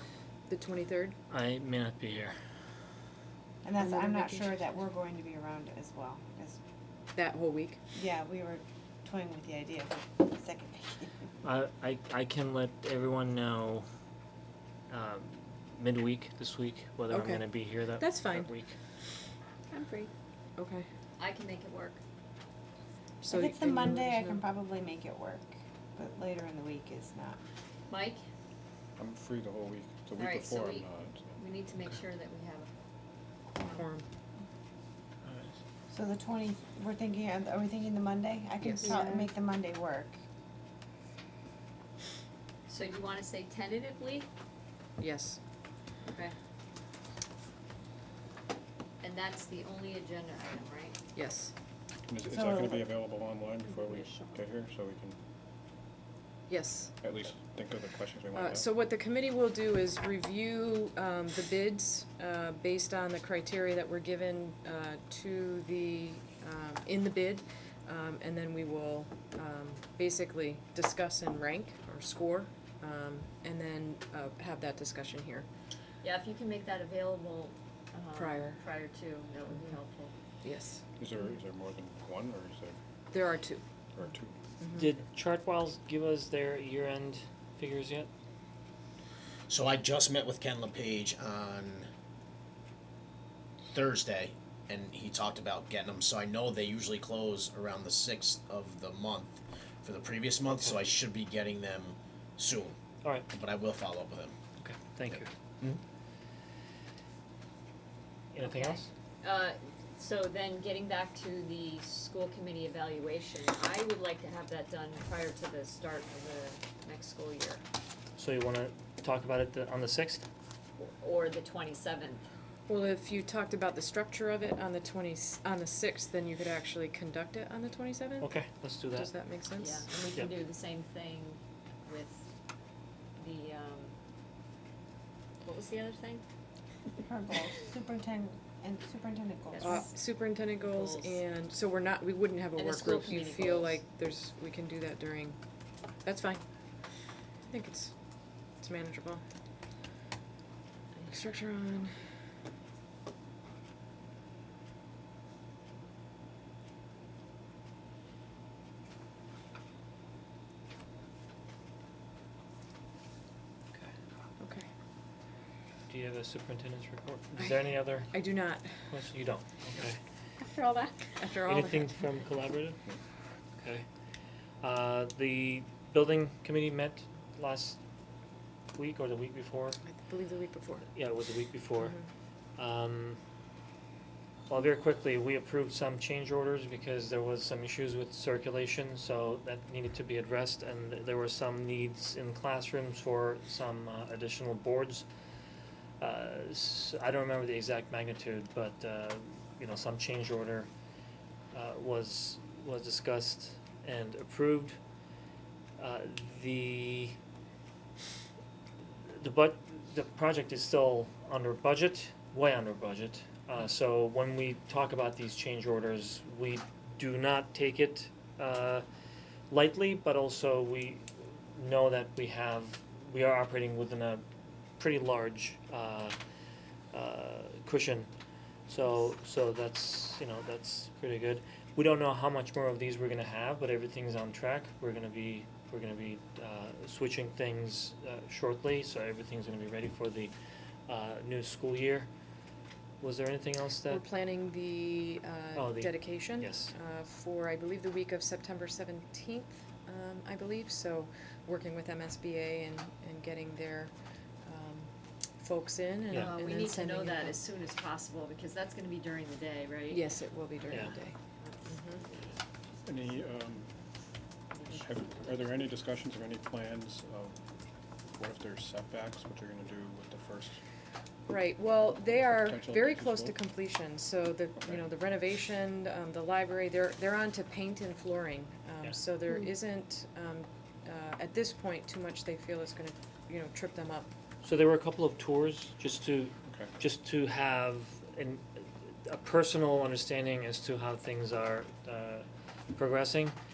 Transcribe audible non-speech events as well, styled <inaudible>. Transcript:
The twenty-third? I may not be here. and that's, Another I'm not vacation. sure that we're going to be around as well, as, That whole week? yeah, we were toying with the idea of a second vacation. I, I, I can let everyone know um, midweek this week whether I'm Okay. going to be here that, That's fine. that week. I'm free. Okay. I can make it work. <laughs> So If it's the and you let Monday, I us can know. probably make it work, but later in the week is not. Mike, I'm free the whole week, the week Alright, so before I'm we- not. so- we need to make sure that we have Quorum. Alright. So the twenty, we're thinking, are we thinking the Monday? I can Yes. probably Yeah. make the Monday work. a, so you wanna say tentatively? Yes. Okay. And that's the only agenda item, right? Yes. And Is, is So- that gonna be available online before we get here, so we can Yes. at least think of the questions we wanna Uh, ask? so what the committee will do is review, um, the bids, uh, based on the criteria that were given, uh, to the, um, in the bid. Um, and then we will, um, basically discuss and rank or score, um, and then, uh, have that discussion here. Yeah, if you can make that available, um, Prior. prior to, that would be helpful. Yes. Is there, is there more than one, or is there, There are two. or two? Mm-hmm. Did Chartwells give us their year end figures yet? So I just met with Ken LePage on Thursday, and he talked about getting them. So I know they usually close around the sixth of the month for the previous month. So I should be getting them soon, Alright, but I will follow up with him. okay, thank you. Mhm. Anything Okay. else? Uh, so then getting back to the school committee evaluation, I would like to have that done prior to the start of the next school year, So you want to talk about it the, on the 6th? or the twenty-seventh. Well, if you talked about the structure of it on the twenty, on the sixth, then you could actually conduct it on the twenty-seventh? Okay, let's Oh, do that. Does that make sense? Yeah, and we can do the same thing with the, um, what was the other thing? Her goals, superintendent, and superintendent goals. Yes. Uh, superintendent goals Goals. and, so we're not, we wouldn't have a And the work school group, you committee feel goals. like there's, we can do that during, that's fine. I think it's, it's manageable. Structure on. Okay, Do you have a superintendent's <laughs> report? I- Is there any other I do not, questions? You don't. Okay. After all that. after all of Anything that. from collaborative? Okay. Uh, the building committee met last week or the week before? I believe the week before. Mm-hmm. Yeah, it was the week before. Um, well, very quickly, we approved some change orders because there was some issues with circulation, so that needed to be addressed, and th- there were some needs in classrooms for some uh, additional boards. Uh, s- I don't remember the exact magnitude, but, uh, you know, some change order, uh, was, was discussed and approved. Uh, the, the but, the project is still under budget, way under budget. Uh, so when we talk about these change orders, we do not take it, uh, lightly, but also we know that we have, we are operating within a pretty large, uh, uh, cushion. So, so that's, you know, that's pretty good. We don't know how much more of these we're gonna have, but everything's on track. We're gonna be, we're gonna be, uh, switching things, uh, shortly, so everything's gonna be ready for the, uh, new school year. Was there anything else We're that, planning the, uh, Oh, the- dedication. yes, uh, for, I believe, the week of September seventeenth, um, I believe, so working with MSBA and, and getting their, um, folks in and, Yeah. Uh, and we then need to sending know it that out. as soon as possible, because that's gonna be during the day, right? Mm-hmm. Yes, it will be during the Yeah. day. Any, um, have, are there any discussions or any plans of what if there's setbacks, what you're gonna do with the first? Right, well, they are Potential very additional. close to completion, so the, you know, the renovation, um, the library, they're, they're on to paint and flooring. Yeah. Um, so there Hmm. isn't, um, uh, at this point, too much they feel is gonna, you know, trip them up. so there were a couple of tours just to Okay, just to have an, a personal understanding as to how things are uh, progressing,